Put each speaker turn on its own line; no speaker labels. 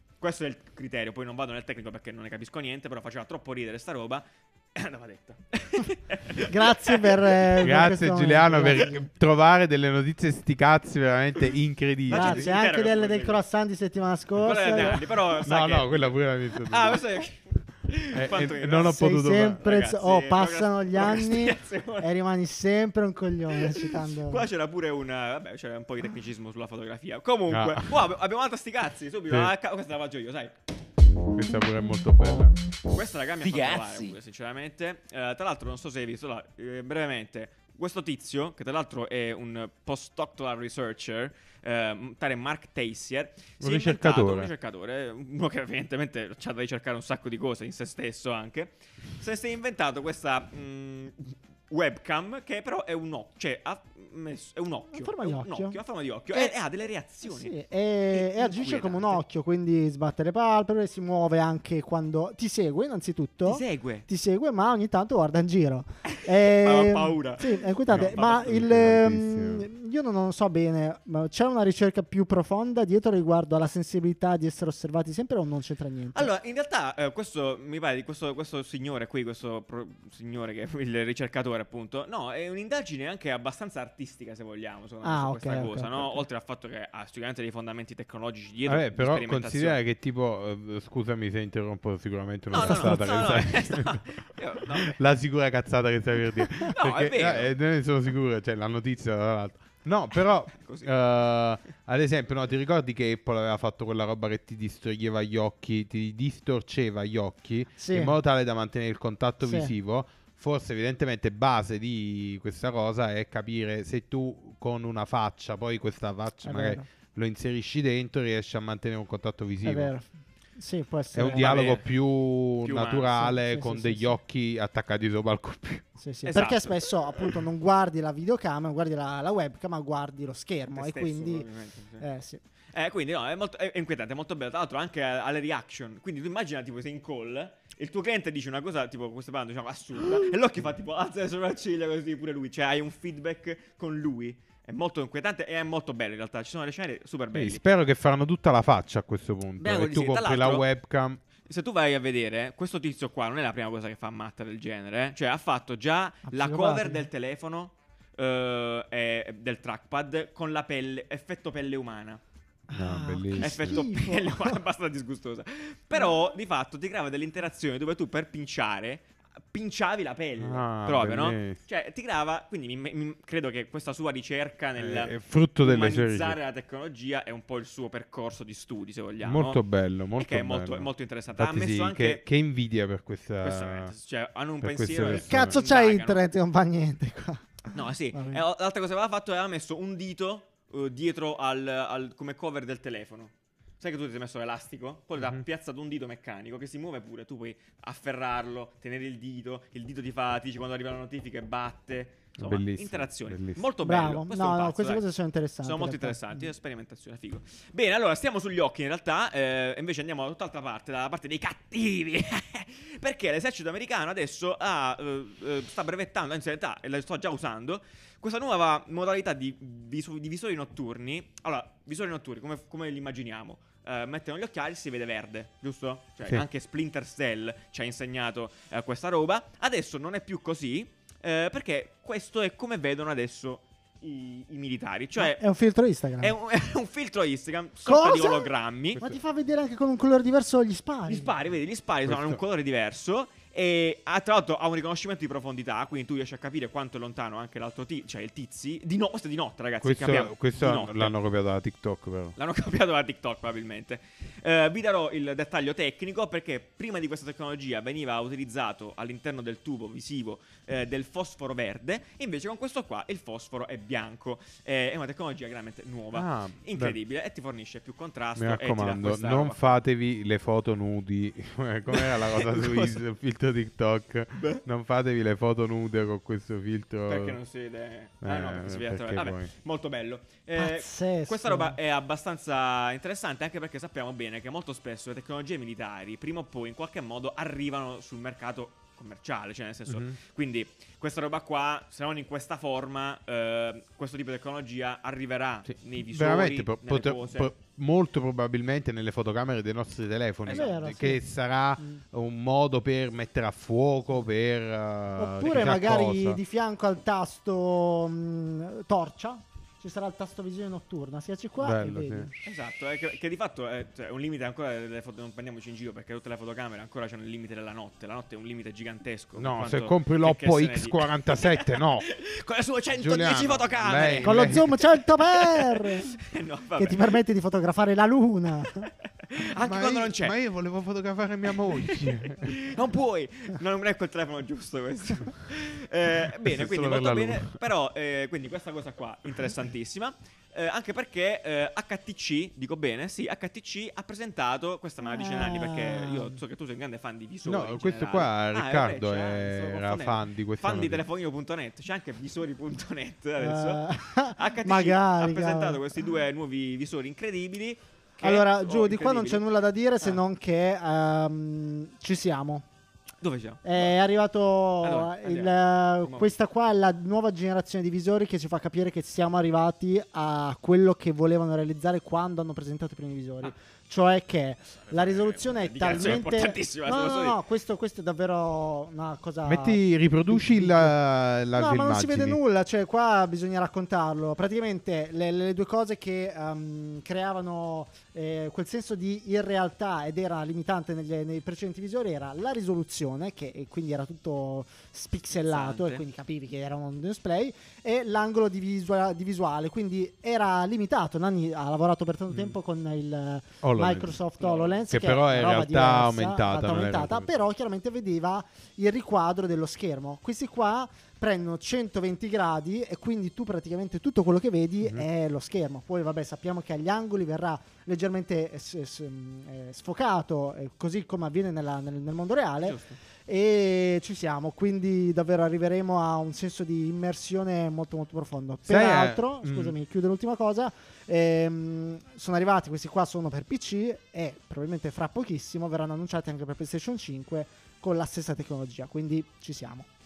questo è il criterio poi non vado nel tecnico perché non ne capisco niente però faceva troppo ridere sta roba e andava detta
Grazie per, eh, per questo
Grazie
momento.
Giuliano per
Grazie.
trovare delle notizie sti cazzi veramente incredibili.
La gente si
Grazie anche
interroga
del,
su
del
questo.
croissant di settimana
Quella era
scorsa.
grande, però
Ah, No,
sai che-
no, quella pure la mia.
Ah, questo è. Quanto
eh,
mi
non ho
piace.
Sei
potuto
sempre
fare.
oh,
Ragazzi,
passano gli anni
procrastinazione.
e rimani sempre un coglione citando.
Qua c'era pure un. Vabbè, c'era un po' di tecnicismo sulla fotografia. Comunque,
Ah.
wow, abbiamo altri sti cazzi. Subito.
Sì.
Ah, ca- questa la faccio io, sai.
Questa pure è molto bella.
Questa raga mi ha
Sti
fatto
cazzi.
male, pure, sinceramente. Eh, tra l'altro, non so se hai visto, là, eh, brevemente. Questo tizio, che tra l'altro è un postdoctoral researcher, eh, tale Mark Teissier, si
Un
è
ricercatore.
inventato- un ricercatore, eh, uno che evidentemente c'ha da ricercare un sacco di cose in se stesso anche, se si è inventato questa mh, webcam che però è un occhio, cioè ha messo- è un occhio,
A forma
è
di
un
occhio.
a forma di occhio
Eh,
e, e ha delle reazioni.
Sì, e, e agisce
inquietante.
come un occhio, quindi sbatte le palpebre, si muove anche quando ti segue innanzitutto.
Ti segue.
ti segue, ma ogni tanto guarda in giro.
Ma
Eh,
ha paura.
Sì, è inquietante.
No,
ma
fa
il,
tantissimo.
ehm, io non, non so bene, ma c'è una ricerca più profonda dietro riguardo alla sensibilità di essere osservati sempre o non c'entra niente?
Allora, in realtà, eh, questo mi pare di questo, questo signore qui, questo pro- signore che è il ricercatore, appunto. No, è un'indagine anche abbastanza artistica, se vogliamo, secondo me,
Ah,
su
ok,
questa
ok,
cosa,
ok,
no?
ok.
Oltre al fatto che ha sicuramente dei fondamenti tecnologici dietro.
Vabbè,
di
però
sperimentazione.
considera che tipo eh, scusami se interrompo sicuramente una
No, no, no,
cazzata
no, no,
che stai
no, io- no, beh.
La sicura cazzata che stai per dire.
No, è
Perché, eh,
vero.
ne sono sicuro, cioè la notizia tra l'altro. No, però
Così.
eh, ad esempio, no, ti ricordi che Apple aveva fatto quella roba che ti distoglieva gli occhi, ti distorceva gli occhi
Sì.
in modo tale da mantenere il contatto
Sì.
visivo? Forse evidentemente base di questa cosa è capire se tu con una faccia, poi questa faccia
È
magari
vero,
lo inserisci dentro riesci a mantenere un contatto
è
visivo.
vero. Sì, può
È
essere.
un dialogo
bene.
più,
Più
naturale,
umano, sì,
con
sì,
degli
sì, sì.
occhi attaccati sopra al copione.
Sì, sì,
Esatto.
Perché spesso appunto non guardi la videocamera, non guardi la, la webcam, ma guardi lo schermo.
Te
e
stesso,
quindi.
probabilmente, sì.
Eh, sì.
Eh, quindi no, è, molto, è- è inquietante, è molto bello. Tra l'altro anche alle reaction. Quindi tu immagina tipo sei in call, il tuo cliente dice una cosa tipo, come stai parlando, diciamo, assurda, e l'occhio fa tipo alza le sopracciglia così pure lui. Cioè hai un feedback con lui. È molto inquietante e è molto bello in realtà. Ci sono le scene super
Quindi
belle.
spero che faranno tutta la faccia a questo punto.
Beh,
e
quelli
tu
sì,
compri la
dall'altro-
webcam.
Se tu vai a vedere, questo tizio qua non è la prima cosa che fa matta del genere. eh. Cioè, ha fatto già la
psicopatico.
cover del telefono eh, e del trackpad con la pelle, effetto pelle umana.
No,
Ah,
bellissimo.
che
effetto
schifo.
pelle umana abbastanza disgustosa. Però, di fatto, ti creava delle interazioni dove tu per pinciare pinciavi la pelle.
Ah,
proprio, no?
bellissimo.
Cioè, ti creava. Quindi, mi- mi- credo che questa sua ricerca nel
È frutto Eh, delle sue
umanizzare
ricerche.
la tecnologia è un po' il suo percorso di studi, se vogliamo.
Molto bello, molto
E che è
bello.
molto, molto interessante.
Infatti
ha messo
sì,
anche.
che, che invidia per questa.
Questo veramente, cioè, hanno un
per
pensiero.
questo Sì.
e-
Cazzo, c'è
indagano.
internet, non fa niente qua.
No, sì.
Va
E
bene.
o- l'altra cosa che aveva fatto è aveva messo un dito eh, dietro al, al- come cover del telefono. Sai che tu ti sei messo l'elastico? Poi ti ha
Mhm.
piazzato un dito meccanico che si muove pure. Tu puoi afferrarlo, tenere il dito. Il dito ti fa, ti dice quando arriva la notifica e batte. Insomma,
Bellissimo,
interazioni.
bellissimo.
Molto
Bravo.
bello. Questo è
no,
un
no,
pazzo,
queste
dai.
cose sono interessanti.
Sono molto
in realtà.
interessanti, è sperimentazione, figo. Bene, allora stiamo sugli occhi in realtà, eh, invece andiamo da tutt'altra parte, dalla parte dei cattivi. Perché l'esercito americano adesso ha, eh, eh, sta brevettando, anzi in realtà la sto già usando, questa nuova modalità di, visu- di visori notturni. Allora, visori notturni, come, come li immaginiamo? Eh, mettono gli occhiali e si vede verde, giusto? Cioè,
Sì.
anche Splinter Cell ci ha insegnato eh, questa roba. Adesso non è più così, eh, perché questo è come vedono adesso i, i militari. Cioè,
È un filtro Instagram.
è un, è un filtro Instagram, sorta di
Cosa?
ologrammi.
Ma ti fa vedere anche con un colore diverso gli spari.
Gli spari, vedi, gli spari sono in un
Questo-
colore diverso. E ha, tra l'altro ha un riconoscimento di profondità, quindi tu riesci a capire quanto è lontano anche l'altro tizio, cioè il tizi. Di no- questo è di notte, ragazzi.
Questo,
capiamo,
questo
di
hanno-
notte.
l'hanno copiato da TikTok, però.
L'hanno copiato da TikTok probabilmente. Eh, vi darò il dettaglio tecnico perché prima di questa tecnologia veniva utilizzato all'interno del tubo visivo eh, del fosforo verde, invece con questo qua il fosforo è bianco. Eh, è una tecnologia veramente nuova.
Ah,
Incredibile, e ti fornisce più
beh,
contrasto.
Mi
e ti dà
raccomando,
questa
non
roba.
fatevi le foto nudi. Com'era la cosa su
Cosa?
il filtro TikTok?
Beh.
Non fatevi le foto nude con questo filtro.
Perché non si vede. Ah, no,
Eh,
perché si vede
perché
attraverso.
poi-
Vabbè, molto bello. Eh,
Pazzesco.
questa roba è abbastanza interessante anche perché sappiamo bene che molto spesso le tecnologie militari prima o poi in qualche modo arrivano sul mercato commerciale, cioè nel senso
Mhm.
quindi questa roba qua, se non in questa forma, eh, questo tipo di tecnologia arriverà
Sì,
nei visori,
veramente po-
nelle
potre-
cose.
po- molto probabilmente nelle fotocamere dei nostri telefoni
È vero,
che
sì.
sarà
Mm.
un modo per mettere a fuoco per eh,
Oppure
chissà
magari
cosa.
di fianco al tasto mh, torcia ci sarà il tasto visione notturna. Schiacci qua
Bello,
e vedi.
sì.
Esatto, eh, che, che di fatto è, cioè, è un limite ancora delle foto, non prendiamoci in giro perché tutte le fotocamere ancora c'hanno il limite della notte, la notte è un limite gigantesco. per
No,
quanto-
se compri
che-
l'Oppo
che se ne dica.
X47 no.
Con le sue 110
Giuliano,
fotocamere.
lei-
Con lo zoom 100x
No, vabbè.
che ti permette di fotografare la luna.
Anche
Ma
quando
io-
non c'è.
Ma io volevo fotografare mia moglie.
Non puoi, No, non è quel telefono giusto questo. Eh,
Questo
bene,
è
quindi
solo per
molto
la
bene.
luna.
Però, eh, quindi questa cosa qua interessantissima. eh, anche perché eh, HTC, dico bene, sì, HTC ha presentato questa me la dice Nanni perché io so che tu sei un grande fan di visori.
Ah. No,
in
questo
generale.
qua,
Ah,
Riccardo, eh,
vabbè, c'è,
era
mi stavo confondendo.
fan di questa
Fan di
notizia.
telefonino.net, c'è anche visori.net adesso.
Ah.
Eh,
HTC
magari,
ha presentato
cavolo.
questi due nuovi visori incredibili. che-
Allora,
oh,
giù di qua non c'è
incredibili.
nulla da dire se
Ah.
non che ehm, ci siamo.
Dove siamo?
Eh,
È arrivato
Allora,
il, eh,
andiamo.
questa qua è la nuova generazione di visori che ci fa capire che siamo arrivati a quello che volevano realizzare quando hanno presentato i primi visori.
Ah.
Cioè che la risoluzione
una
è
dichiarazione
talmente
importantissima,
No,
se
no,
posso
no,
dire.
no, questo, questo è davvero una cosa
Metti riproduci la la
Ah. No, ma non si
immagini.
vede nulla, cioè qua bisogna raccontarlo. Praticamente le, le due cose che ehm, creavano eh, quel senso di irrealtà ed era limitante negli- nei precedenti visori era la risoluzione, che e quindi era tutto spixellato
Frizzante.
e quindi capivi che era un display, e l'angolo di, visua- di visuale, quindi era limitato. Nanni ha lavorato per
Mm.
tanto tempo con il
HoloLens.
Microsoft HoloLens,
Che però
è
è in
una
realtà
roba diversa,
aumentata, non
realtà
è
aumentata,
realtà
però chiaramente vedeva il riquadro dello schermo. Questi qua prendono 120 gradi e quindi tu praticamente tutto quello che vedi
Mhm.
è lo schermo. Poi vabbè sappiamo che agli angoli verrà leggermente eh, s- s- mh, eh, sfocato, eh, così come avviene nella- nel, nel mondo reale.
Giusto.
E ci siamo, quindi davvero arriveremo a un senso di immersione molto molto profondo.
Sai, eh,
Peraltro,
mm.
scusami, chiudo l'ultima cosa, ehm, sono arrivati, questi qua sono per PC e probabilmente fra pochissimo verranno annunciati anche per PlayStation 5 con la stessa tecnologia, quindi ci siamo.